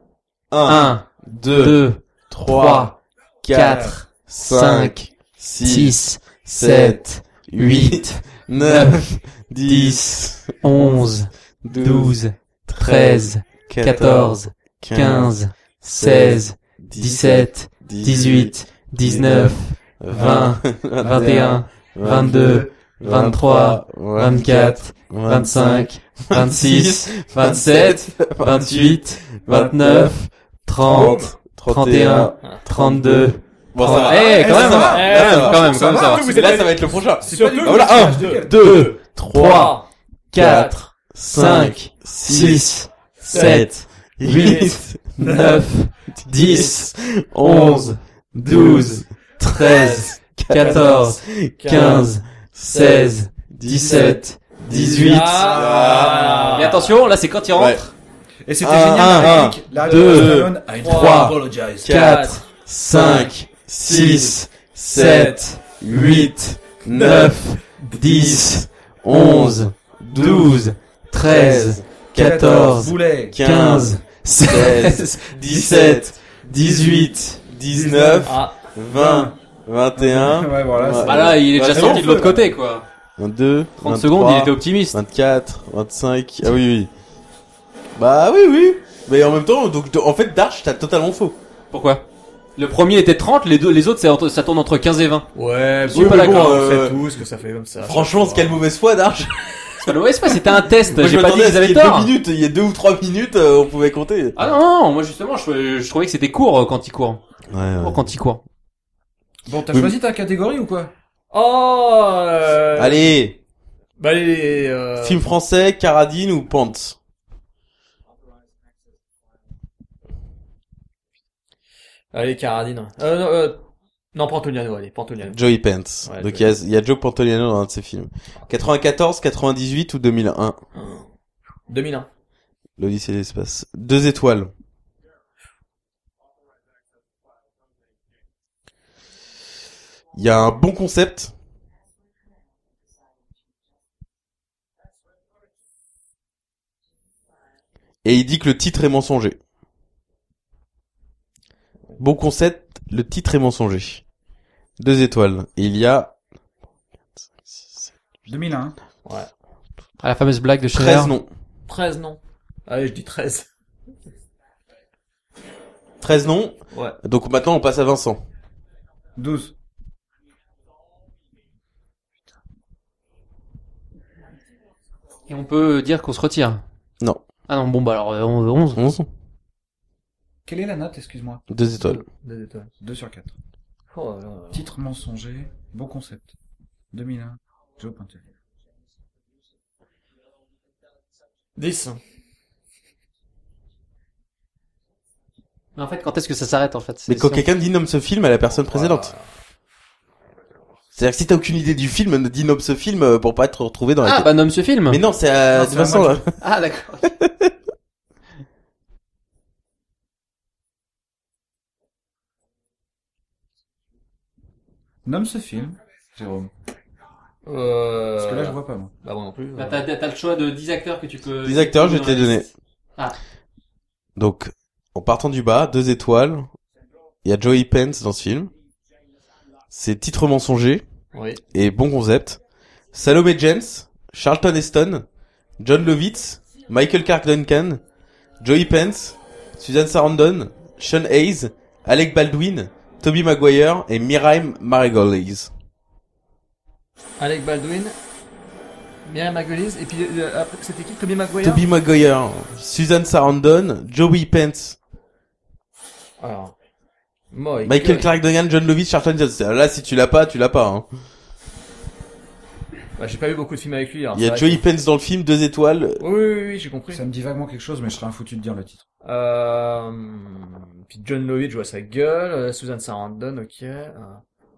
Un, 1, deux, 2, trois, 3, quatre, 4, cinq, 5, six, 6, 7, 8, neuf, 10, 11, 12, 13, 14, 15, 16, 17, 18, 19, 20, 21, Euh, Euh, 22, 23, 24, 25, 26, 27, 28, 29, 30, 31, 32. Bon, ça va. Eh, Eh, quand même, ça va. hein. Eh, Là, ça va. quand même, quand même, ça va. Vous êtes Là, pas- ça va être le prochain. C'est pas du tout. Voilà, un, 2, 3, 4, 5, 6, 7, 8, 9, 10, 11, 12, 13, 14, 15, 16, 17, 18. Ah. Mais attention, là c'est quand il Ouais. rentre. Et c'était Un, génial. un, la réplique. La deux, Stallone, I don't trois, apologize. quatre, 5, 6, 7, 8, 9, 10, 11, 12, 13, 14, Boulet. 15, 16, 17, 18, 19, Ah. 20, 21, Ouais, voilà. c'est- Ouais. Bah là, il est déjà c'est sorti bon, de l'autre côté quoi. 22, 30 secondes, il était optimiste. 24, 25, ah oui, oui. Bah oui, oui. Mais en même temps, donc, en fait, Darch, t'as totalement faux. Pourquoi Le premier était 30, les, deux, les autres c'est entre- ça tourne entre 15 et 20. Ouais, suis pas d'accord, on euh, sait tous que ça fait comme ça. Franchement, Ça, c'est quelle mauvaise foi, Darch. C'est pas le mauvais espace, c'était un test, Moi, je j'ai pas dit m'attendais à qu'ils ce avaient qu'il y ait deux tort. minutes, il y a deux ou trois minutes, euh, on pouvait compter. Ah non, non, non, moi justement, je, je trouvais que c'était court euh, quand il court. Court quand il court. Bon, t'as Oui. choisi ta catégorie ou quoi Oh euh... Allez, Bah allez, euh... film français, Caradine ou Pente Allez, Caradine. Euh, non, euh... non, Pantoliano, allez, Pantoliano. Joey Pence. Ouais, Donc Joey il y, a, il y a Joe Pantoliano dans un de ses films. 94, 98 ou 2001 2001. L'Odyssée de l'espace. Deux étoiles. Il y a un bon concept. Et il dit que le titre est mensonger. Bon concept, le titre est mensonger. Deux étoiles. Et il y a 2001. À la fameuse blague de Schiller. 13 noms. 13, non. Allez, je dis 13. 13 noms. Ouais. Donc maintenant on passe à Vincent. 12. Et on peut dire qu'on se retire. Non. Ah non, bon bah alors euh, on- 11. 11 Quelle est la note, excuse-moi Deux étoiles. Deux étoiles. 2 sur 4. Oh, là, là. Titre mensonger, beau concept. 2001, Joe Pantoliano. 10. Mais en fait, quand est-ce que ça s'arrête en fait Mais C'est- quand c'est- quelqu'un dit nomme ce film à la personne précédente. C'est-à-dire que si t'as aucune idée du film, ne dis nomme ce film euh, pour pas être retrouvé dans la. Ah bah nomme ce film. Mais non, c'est euh, à Non, c'est c'est à Vincent moi là. Ah d'accord. Nomme ce film, Jérôme. Euh... Parce que là, je vois pas, moi. Bah, moi non plus. Bah, euh. t'as, t'as le choix de 10 acteurs que tu peux. 10 acteurs, je dans t'ai la donné. liste. Ah. Donc, en partant du bas, deux étoiles. Il y a Joey Pence dans ce film. C'est titre mensonger Oui. et bon concept. Salomé James, Charlton Heston, John Lovitz, Michael Clark Duncan, Joey Pence, Suzanne Sarandon, Sean Hayes, Alec Baldwin, Toby Maguire et Miriam Margolyes. Alec Baldwin. Miriam Magolis. Et puis, euh, après, c'était qui Toby Maguire Toby Maguire, Suzanne Sarandon, Joey Pence, Alors. Moi, et Michael que- Clark Duncan, John Lovitz, Charlton Heston. Là, si tu l'as pas, tu l'as pas. hein. Bah, j'ai pas vu beaucoup de films avec lui. alors Il y a c'est vrai Joey Pence dans le film, deux étoiles. que- Oui, oui, oui, oui, j'ai Euh, compris. Ça me dit vaguement quelque chose, mais je serais infoutu de dire le titre. Euh... Puis John Lovitz, je vois sa gueule. euh, Susan Sarandon, ok. euh.